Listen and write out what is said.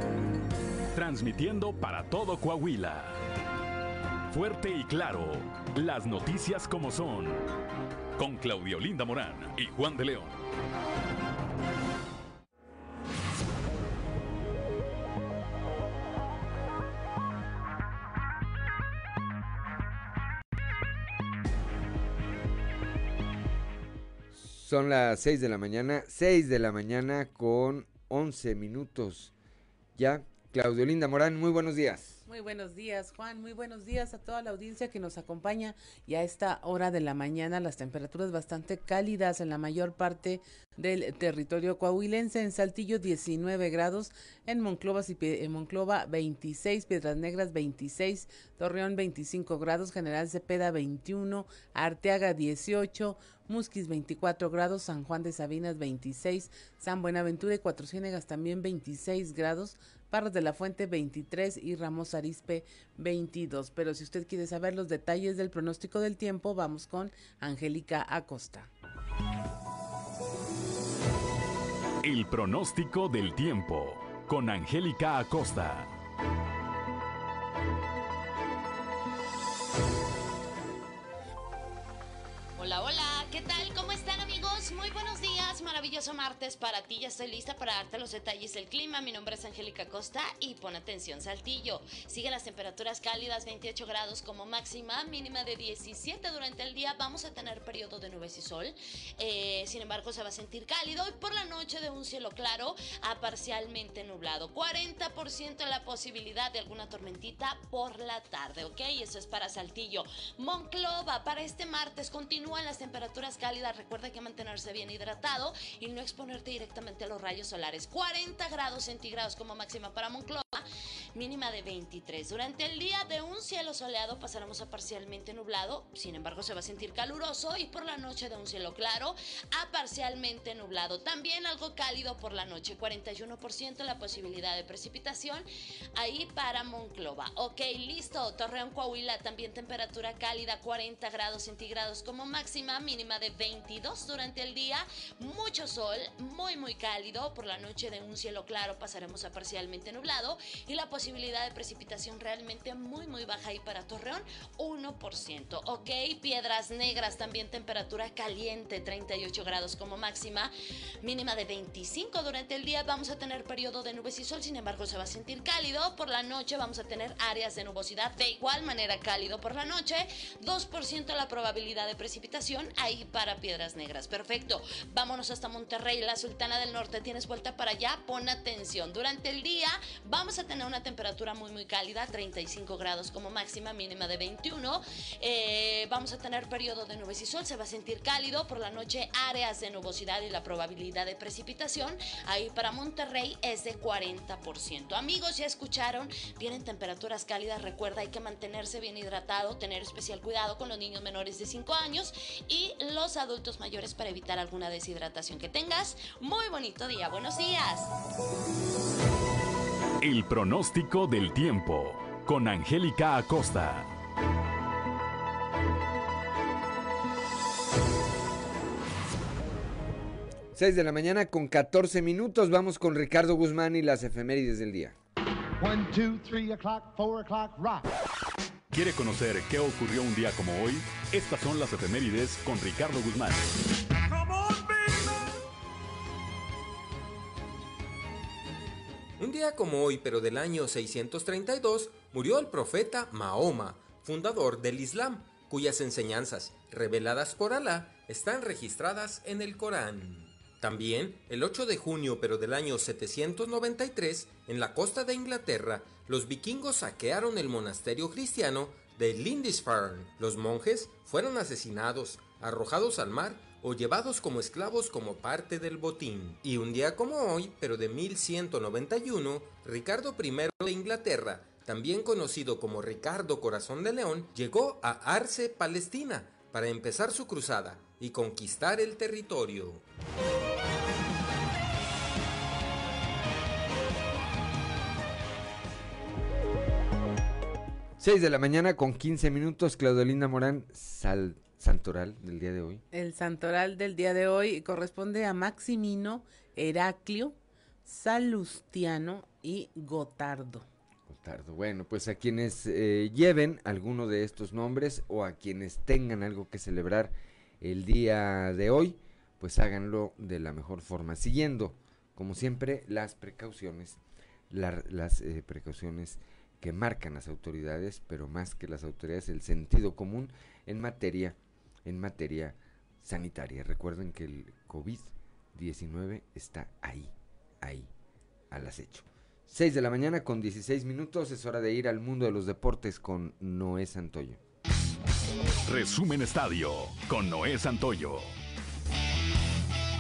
Transmitiendo para todo Coahuila. Fuerte y Claro. Las noticias como son. Con Claudio Linda Morán y Juan de León. Son las 6 de la mañana, 6 de la mañana con 11 minutos. Ya, Claudio Linda Morán, muy buenos días. Muy buenos días, Juan. Muy buenos días a toda la audiencia que nos acompaña. Y a esta hora de la mañana, las temperaturas bastante cálidas en la mayor parte del territorio coahuilense. En Saltillo, 19 grados. En Monclova, en Monclova 26. Piedras Negras, 26. Torreón, 25 grados. General Cepeda, 21. Arteaga, 18. Musquis 24 grados, San Juan de Sabinas 26, San Buenaventura y Cuatro Ciénegas también 26 grados, Parras de la Fuente 23 y Ramos Arispe 22. Pero si usted quiere saber los detalles del pronóstico del tiempo, vamos con Angélica Acosta. El pronóstico del tiempo con Angélica Acosta. Maravilloso martes para ti. Ya estoy lista para darte los detalles del clima. Mi nombre es Angélica Costa y pon atención, Saltillo. Sigue las temperaturas cálidas, 28 grados como máxima, mínima de 17 durante el día. Vamos a tener periodo de nubes y sol. Eh, sin embargo, se va a sentir cálido y por la noche de un cielo claro a parcialmente nublado. 40% la posibilidad de alguna tormentita por la tarde, ¿ok? Eso es para Saltillo. Monclova, para este martes continúan las temperaturas cálidas. Recuerda que mantenerse bien hidratado y no exponerte directamente a los rayos solares. 40 grados centígrados como máxima para Monclova, mínima de 23. Durante el día de un cielo soleado pasaremos a parcialmente nublado, sin embargo se va a sentir caluroso y por la noche de un cielo claro a parcialmente nublado. También algo cálido por la noche, 41% la posibilidad de precipitación ahí para Monclova. Ok, listo. Torreón, Coahuila, también temperatura cálida, 40 grados centígrados como máxima, mínima de 22 durante el día. Mucho sol, muy muy cálido. Por la noche de un cielo claro pasaremos a parcialmente nublado y la posibilidad de precipitación realmente muy muy baja ahí para Torreón, 1%. Ok, Piedras Negras, también temperatura caliente, 38 grados como máxima, mínima de 25 durante el día. Vamos a tener periodo de nubes y sol, sin embargo se va a sentir cálido. Por la noche vamos a tener áreas de nubosidad de igual manera cálido por la noche, 2% la probabilidad de precipitación ahí para Piedras Negras. Perfecto. Vámonos hasta Monterrey, la Sultana del Norte. ¿Tienes vuelta para allá? Pon atención. Durante el día vamos a tener una temperatura muy, muy cálida, 35 grados como máxima, mínima de 21. Eh, vamos a tener periodo de nubes y sol, se va a sentir cálido. Por la noche, áreas de nubosidad y la probabilidad de precipitación ahí para Monterrey es de 40%. Amigos, ya escucharon, vienen temperaturas cálidas. Recuerda, hay que mantenerse bien hidratado, tener especial cuidado con los niños menores de 5 años y los adultos mayores para evitar alguna deshidratación que tengas. Muy bonito día, buenos días. El pronóstico del tiempo con Angélica Acosta. Seis de la mañana con 14 minutos. Vamos con Ricardo Guzmán y las efemérides del día. One, two, three o'clock, four o'clock, rock. ¿Quiere conocer qué ocurrió un día como hoy? Estas son las efemérides con Ricardo Guzmán. Un día como hoy, pero del año 632, murió el profeta Mahoma, fundador del Islam, cuyas enseñanzas, reveladas por Alá, están registradas en el Corán. También, el 8 de junio, pero del año 793, en la costa de Inglaterra, los vikingos saquearon el monasterio cristiano de Lindisfarne. Los monjes fueron asesinados, arrojados al mar o llevados como esclavos como parte del botín. Y un día como hoy, pero de 1191, Ricardo I de Inglaterra, también conocido como Ricardo Corazón de León, llegó a Arce, Palestina, para empezar su cruzada y conquistar el territorio. 6 de la mañana con 15 minutos, Claudelinda Morán, sal, santoral del día de hoy. El santoral del día de hoy corresponde a Maximino, Heraclio, Salustiano y Gotardo. Gotardo. Bueno, pues a quienes eh, lleven alguno de estos nombres o a quienes tengan algo que celebrar el día de hoy, pues háganlo de la mejor forma, siguiendo, como siempre, las precauciones, la- las eh, precauciones que marcan las autoridades, pero más que las autoridades, el sentido común en materia, en materia sanitaria. Recuerden que el COVID-19 está ahí, ahí, al acecho. 6 de la mañana con 16 minutos, es hora de ir al mundo de los deportes con Noé Santoyo. Resumen Estadio con Noé Santoyo.